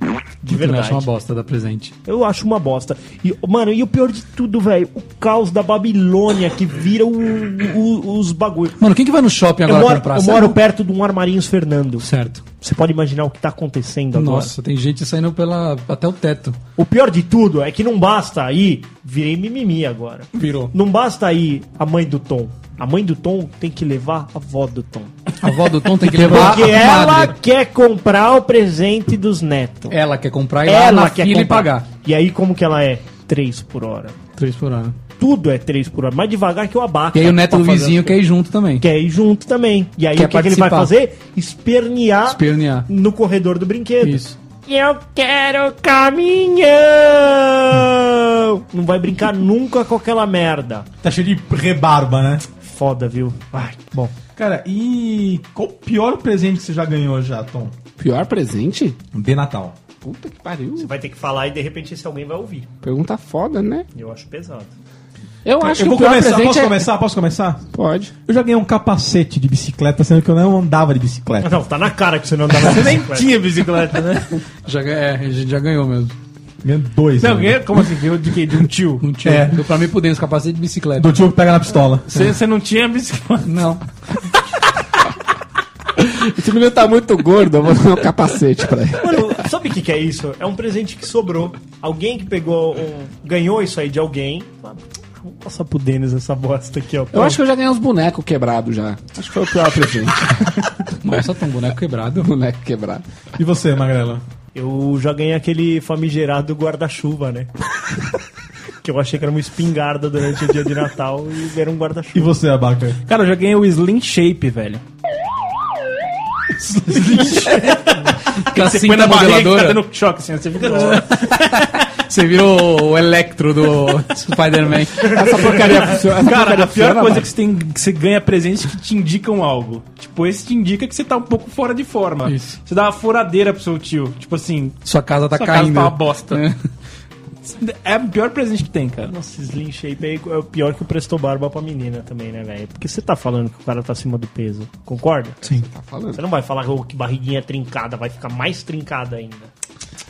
De Eu verdade. acho uma bosta dar presente. Eu acho uma bosta. E, mano, e o pior de tudo, velho, o caos da Babilônia que vira o- o- os bagulho. Mano, quem que vai no shopping Eu agora moro, comprar? eu moro perto de um Armarinhos Fernando. Certo. Você pode imaginar o que tá acontecendo agora. Nossa, tem gente saindo pela até o teto. O pior de tudo é que não basta aí. Virei mimimi agora. Virou. Não basta aí a mãe do Tom. A mãe do Tom tem que levar a avó do Tom. A avó do Tom tem que levar Porque a ela comadre. quer comprar o presente dos netos. É, Ela quer comprar e lá na fila e pagar. E aí como que ela é? 3 por hora. Três por hora. Tudo é 3 por hora. Mais devagar que o abaca. E aí o neto pra do fazer vizinho as quer ir junto também. Quer ir junto também. E aí Quer o que, que ele participar. vai fazer? Espernear, Espernear. no corredor do brinquedo. Isso. Eu quero caminhão! Não vai brincar nunca com aquela merda. Tá cheio de rebarba, né? Foda, viu? Ai, bom. Cara, e qual o pior presente que você já ganhou já, Tom? Pior presente? De Natal. Puta que pariu. Você vai ter que falar e de repente esse alguém vai ouvir. Pergunta foda, né? Eu acho pesado. Eu acho eu que o vou pior começar, presente posso é... começar? Posso começar? Pode. Eu já ganhei um capacete de bicicleta, sendo que eu não andava de bicicleta. Não, tá na cara que você não andava Você nem tinha bicicleta, né? Já, ga- é, a gente já ganhou mesmo. Ganhei dois. Não, né? ganhou- como assim? Ganhou de quê? De um tio? Um tio. É. Deu pra mim poder, uns capacete de bicicleta. Do tio que pega na pistola. É. Você você não tinha bicicleta? Não. Esse menino tá muito gordo, eu vou dar um capacete pra ele. Mano, sabe o que, que é isso? É um presente que sobrou. Alguém que pegou um. ganhou isso aí de alguém. Ah, Vamos passar pro Denis essa bosta aqui, ó. Eu acho que eu já ganhei uns bonecos quebrados já. Acho que foi o pior presente. Nossa, tá um boneco quebrado. Boneco quebrado. E você, Magrela? Eu já ganhei aquele famigerado guarda-chuva, né? que eu achei que era uma espingarda durante o dia de Natal e era um E guarda-chuva. você, Abaca? Cara, eu já ganhei o Slim Shape, velho. Tá Aquela Você põe cinta na barriga e fica modeladora. dando choque, assim, você fica... Você virou o Electro do Spider-Man. Essa porcaria funciona. Tá Essa Cara, porcaria funciona, a pior coisa é mano. que você, tem, que você ganha presentes que te indicam algo. Tipo, esse te indica que você tá um pouco fora de forma. Isso. Você dá uma furadeira pro seu tio. Tipo assim, Sua casa tá Sua casa caindo. tá uma bosta. É. é o pior presente que tem, cara. Nossa, Slim Shape aí é o pior que o Prestou Barba pra menina também, né, velho? Porque você tá falando que o cara tá acima do peso, concorda? Sim. Tá falando. Você não vai falar "Oh, que barriguinha trincada, vai ficar mais trincada ainda.